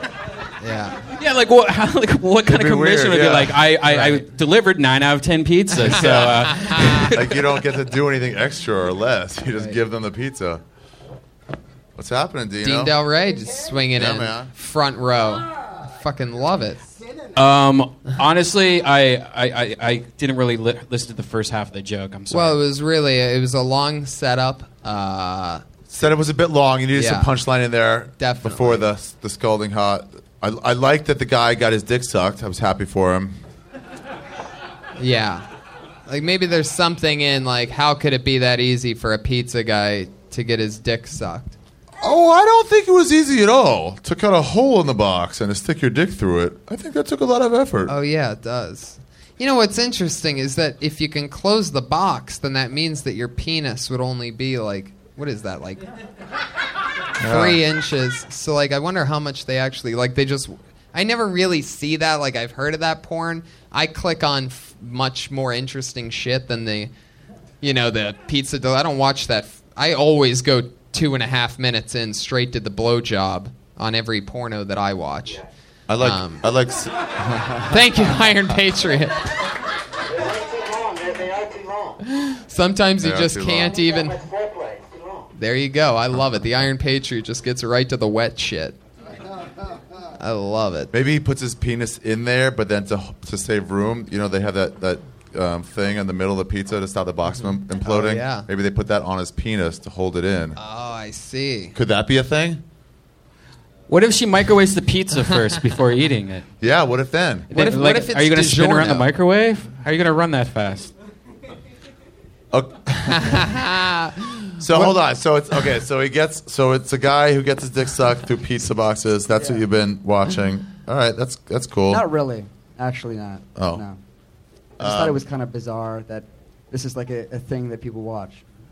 Yeah. Yeah, like what? How, like what kind It'd of be commission weird, would yeah. be like? I, I, I Right. delivered nine out of ten pizzas, so uh, like, you don't get to do anything extra or less. You just Right. give them the pizza. What's happening, Dino? Dean Del Rey just swinging Yeah, in man. front row. I fucking love it. um, honestly, I, I, I, I didn't really li- listen to the first half of the joke. I'm sorry. Well, it was really it was a long setup. Uh, Said it was a bit long. You needed Yeah. some punchline in there Definitely. before the the scalding hot. I, I liked that the guy got his dick sucked. I was happy for him. yeah. Like maybe there's something in like how could it be that easy for a pizza guy to get his dick sucked? Oh, I don't think it was easy at all to cut a hole in the box and to stick your dick through it. I think that took a lot of effort. Oh yeah, it does. You know what's interesting is that if you can close the box, then that means that your penis would only be like what is that like three inches? So like I wonder how much they actually like they just. I never really see that. Like I've heard of that porn. I click on f- much more interesting shit than the, you know, the pizza. Del- I don't watch that. F- I always go two and a half minutes in straight to the blowjob on every porno that I watch. I like um, I like s- Thank you, Iron Patriot. They're too long. They're, they are too long. Sometimes you Yeah, just too can't long. even. Much foreplay. It's too long. There you go. I love it. The Iron Patriot just gets right to the oh, wet shit. I love it. maybe he puts his penis in there, but then to to save room, you know, they have that that um, thing in the middle of the pizza to stop the box from imploding. Oh, yeah. Maybe they put that on his penis to hold it in. Oh, I see. Could that be a thing? what if she microwaves the pizza first before eating it? Yeah. What if then? What if- Then, what if it's are you gonna spin around the DiGiorno? microwave? How are you gonna run that fast? Okay. so hold on. So it's okay. So he gets. So it's a guy who gets his dick sucked through pizza boxes. That's what you've been watching. All right. That's that's cool. Not really. Actually, not. Oh. No. I just thought Um, it was kind of bizarre that this is like a, a thing that people watch.